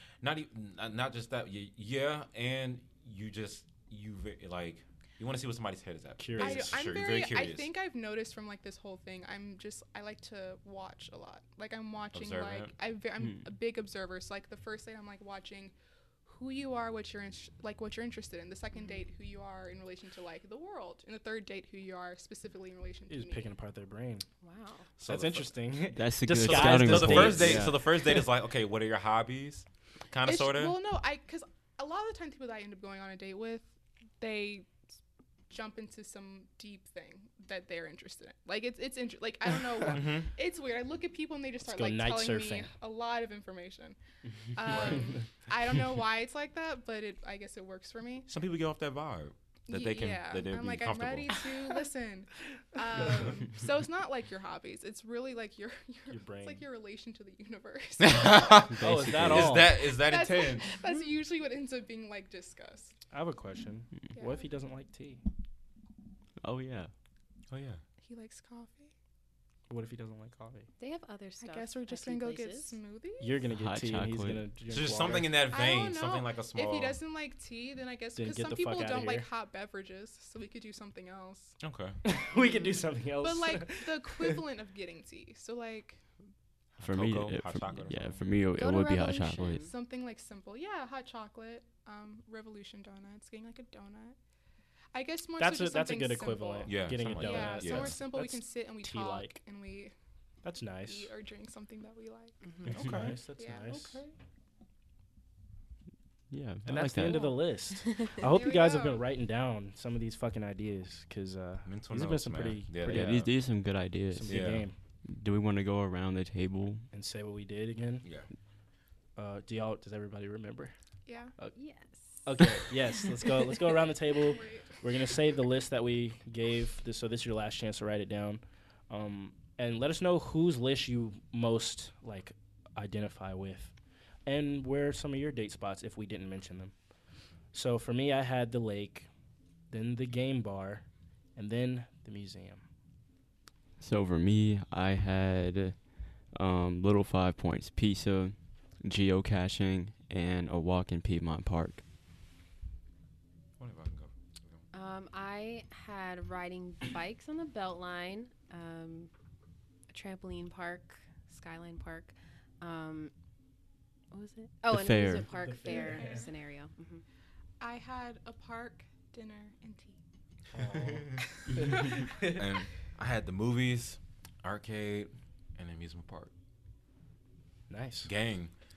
Not even. not- Not just that. y- Yeah, and you just you ve- like you want to see what somebody's head is at. Curious. I, Yes, Basically, I'm sure, you're very, very curious. I think I've noticed from like this whole thing. I'm just I like to watch a lot. Like I'm watching Observant. like I ve- I'm a big observer. So like the first thing I'm like watching who you are, what you're in, like, what you're interested in. The 2nd date, who you are in relation to like the world, and the third date, who you are specifically in relation He's to picking apart their brain. Wow. So That's the fir- interesting. That's a good Disguised scouting So as report. the first dates. date. So the first date is like, okay, what are your hobbies? Kind of, It's- sort of. Well, no, I because a lot of the times people that I end up going on a date with, they s- jump into some deep thing that they're interested in. Like it's it's inter- like I don't know. what- hmm it's weird. I look at people and they just Let's start like go night telling me surfing. a lot of information. Um, I don't know why it's like that, but it I guess it works for me. Some people get off that vibe that Y- they can. yeah. That they'll I'm be like comfortable. I'm ready to listen. Um, so it's not like your hobbies. It's really like your your, Your brain. It's like your relation to the universe. Oh, is that Basically. all? Is that is that that's, intense? that's usually what ends up being like discussed. I have a question. What if he doesn't like tea? Oh yeah. Oh yeah. He likes coffee. What if he doesn't like coffee? They have other stuff. I guess we're at just few gonna go get places. smoothies. You're gonna get Hot tea, and he's chocolate. gonna drink So just water. something in that I vein, don't know. something like a small. If he doesn't like tea, then I guess Then because get some the fuck people outta don't like here. hot beverages, so we could do something else. okay. we could do something else. But like the equivalent of getting tea, so like For me, Cocoa, it, hot for, chocolate or yeah, something. for me, it, Go it to would be hot Revolution. chocolate. something like simple, yeah, hot chocolate, um, Revolution donuts, getting like a donut. I guess more. that's so a just that's a something good simple. equivalent. Yeah, getting a something donut. like Yeah, that. somewhere Yeah. simple we can That's- sit and we talk tea-like. and we That's nice. eat or drink something that we like. That's Okay. nice. That's Yeah, nice. okay. Yeah, I And like that's the that. end of the list. I hope There we you guys have been go. writing down some of these fucking ideas because uh, Mental these have been notes, some man. pretty, Yeah, pretty yeah, these these are some good ideas. some good Yeah. game. Do we want to go around the table? And say what we did again. Yeah. Uh, do y'all? Does everybody remember? Yeah. Yes. Okay. yes. Let's go. Let's go around the table. Wait. We're gonna say the list that we gave. This, so this is your last chance to write it down, um, and let us know whose list you most like identify with, and where some of your date spots if we didn't mention them. So for me, I had the lake, then the game bar, and then the museum. So for me, I had um, little five points pizza, geocaching, and a walk in Piedmont Park. What if I can go? Um, I had riding bikes on the Beltline, um, a trampoline park, Skyline Park. Um, what was it? Oh, The an fair. amusement park fair, fair. scenario. hmm I had a park, dinner, and tea. and I had the movies, arcade, and amusement park. Nice. Gang.